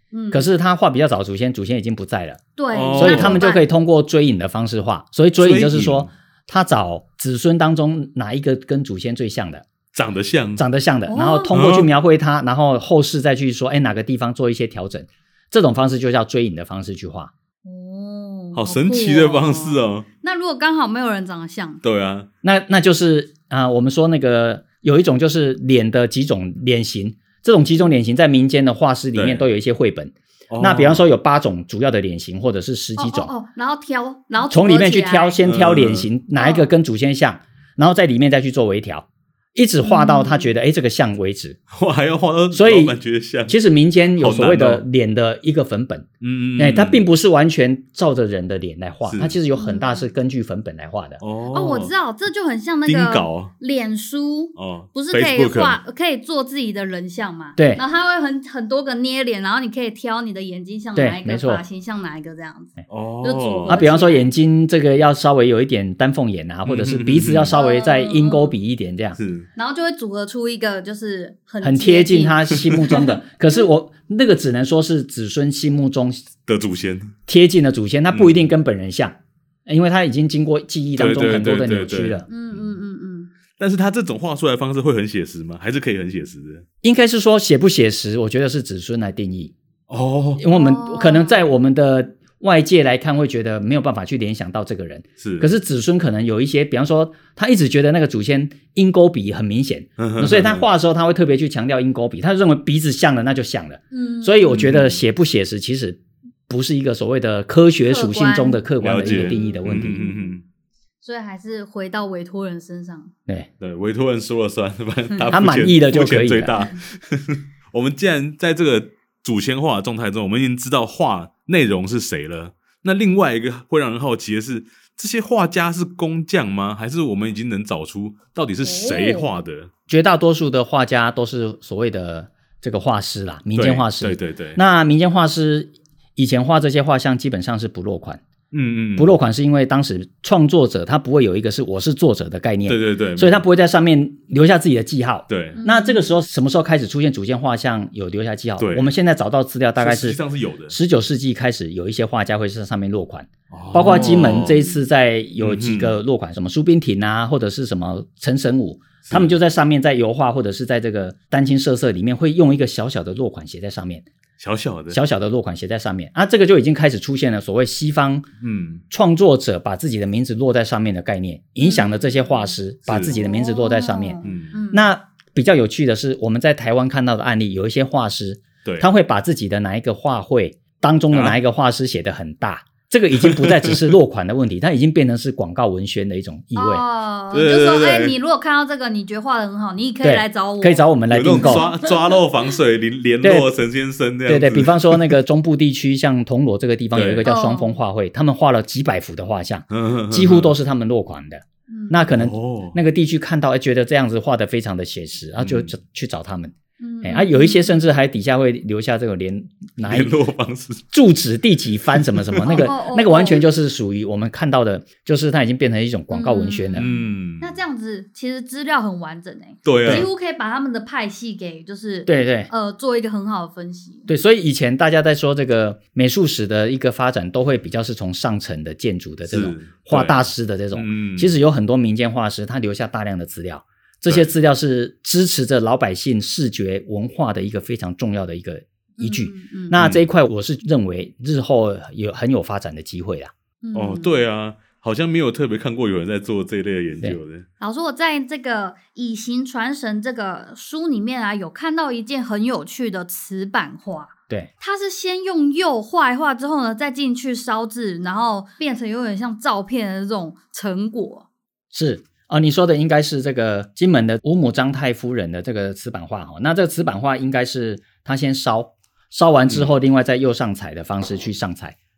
嗯，可是他画比较早的祖先，祖先已经不在了，对，哦所以那他们怎就么可以办通过追影的方式画。所以追影就是追说影，他找子孙当中哪一个跟祖先最像的，长得像，长得像的，哦然后通过去描绘它，然后后世再去说，哎，哪个地方做一些调整，这种方式就叫追影的方式去画。哦，好神奇的酷哦方式。哦。那如果刚好没有人长得像，对啊，那那就是啊、我们说那个有一种就是脸的几种脸型，这种几种脸型在民间的画师里面对都有一些绘本。哦 那比方说有八种主要的脸型，或者是十几种，哦啊哦哦，然后挑，然后从里面去组合起来挑，先嗯挑脸型、哪一个哦跟祖先像，然后在里面再去做微调，一直画到嗯他觉得哎、这个像为止。我还要画到所以老板觉得像，其实民间有所谓好的难哦脸的一个粉本。嗯嗯，哎、它嗯并不是完全照着人的脸来画是，它其实有嗯很大是根据粉本来画的。哦哦，我知道，这就很像那丁个稿啊脸书，哦，不是可以 Facebook 画，可以做自己的人像嘛？对然后它会很很多个捏脸，然后你可以挑你的眼睛像对哪一个，没错发型像哪一个这样子。就组哦合啊，比方说眼睛这个要稍微有一点丹凤眼嗯啊，或者是鼻子要稍微再鹰钩鼻一点这样，是然后就会组合出一个就是很嗯很贴贴近他心目 中的。可是我那个只能说是子孙心目中的祖先，贴近的祖先，他不一定跟本人像，因为他已经经过记忆当中对对很多的对对扭曲了。嗯嗯嗯嗯，但是他这种画出来的方式会很写实吗？还是可以很写实的？应该是说写不写实，我觉得是子孙来定义，哦，因为我们哦可能在我们的外界来看会觉得没有办法去联想到这个人。是，可是子孙可能有一些，比方说，他一直觉得那个祖先鹰钩鼻很明显， 是，所以他画的时候他会特别去强调鹰钩鼻，他认为鼻子像了那就像了。嗯，所以我觉得写不写实其实不是一个所谓的科学属性中的客观的了解一个定义的问嗯嗯题。嗯嗯，所以还是回到委托人身上。对，对，委托人说了算，反正他嗯他付满钱意了就付钱可以最了大。 我们既然在这个祖先画的状态中，我们已经知道画内容是谁了。那另外一个会让人好奇的是，这些画家是工匠吗？还是我们已经能找出到底是谁哦画的？绝大多数的画家都是所谓的这个画师啦，民间对画师。对对对，那民间画师以前画这些画像基本上是不落款，嗯嗯，不落款是因为当时创作者他不会有一个是我是作者的概念，对对对，所以他不嗯会在上面留下自己的记号。对，那这个时候什么时候开始出现主线画像有留下记号？对我们现在找到资料大概所以实是际上是有的，十九世纪开始有一些画家会在上面落款，哦包括金门这一次在有几个落款，什么苏宾亭啊，或者是什么陈神武，是他们就在上面在油画或者是在这个丹青社色里面会用一个小小的落款写在上面，小小的，小小的落款写在上面啊，这个就已经开始出现了所谓西方嗯，创作者把自己的名字落在上面的概念，影响了这些画师把自己的名字落在上面哦。嗯嗯，那比较有趣的是，我们在台湾看到的案例，有一些画师对，啊他会把自己的哪一个画会当中的哪一个画师写得很大，这个已经不再只是落款 的问题，它已经变成是广告文宣的一种意味。哦，对就说对对哎，你如果看到这个，你觉得画的很好，你可以对来找我，可以找我们来有那种订购。抓抓漏防水联联络陈先生这样子，对对，比方说那个中部地区，像铜锣这个地方对有一个叫哦双峰画嗯会，他们画了几百幅的画像，方几乎都是他们落款的。嗯。那可能嗯哦那个地区看到，哎，觉得这样子画的非常的写实，然后就嗯就去找他们。嗯哎，啊，有一些甚至还底下会留下这个连哪一联络方式，住址第几番什么什么，那个哦哦哦那个完全就是属于我们看到的，就是它已经变成一种广告文宣了。嗯，那这样子其实资料很完整欸诶、对几啊，乎可以把他们的派系给就是对对呃做一个很好的分析。对，所以以前大家在说这个美术史的一个发展，都会比较是从上层的建筑的这种是对画大师的这种，嗯其实有很多民间画师他留下大量的资料，这些对资料是支持着老百姓视觉文化的一个非常重要的一个依据。嗯，嗯那这一块，我是认为日后有很有发展的机会啦。嗯哦嗯，对啊，好像没有特别看过有人在做这一类的研究的，老师，我在这个《以形传神》这个书里面啊，有看到一件很有趣的瓷板画。对，它是先用釉画一画之后呢，再进去烧制，然后变成有点像照片的这种成果。是啊、你说的应该是这个金门的乌姆张太夫人的这个瓷板画哈。哦那这个瓷板画应该是她先烧，烧完之后，另外再用上彩的方式去上彩。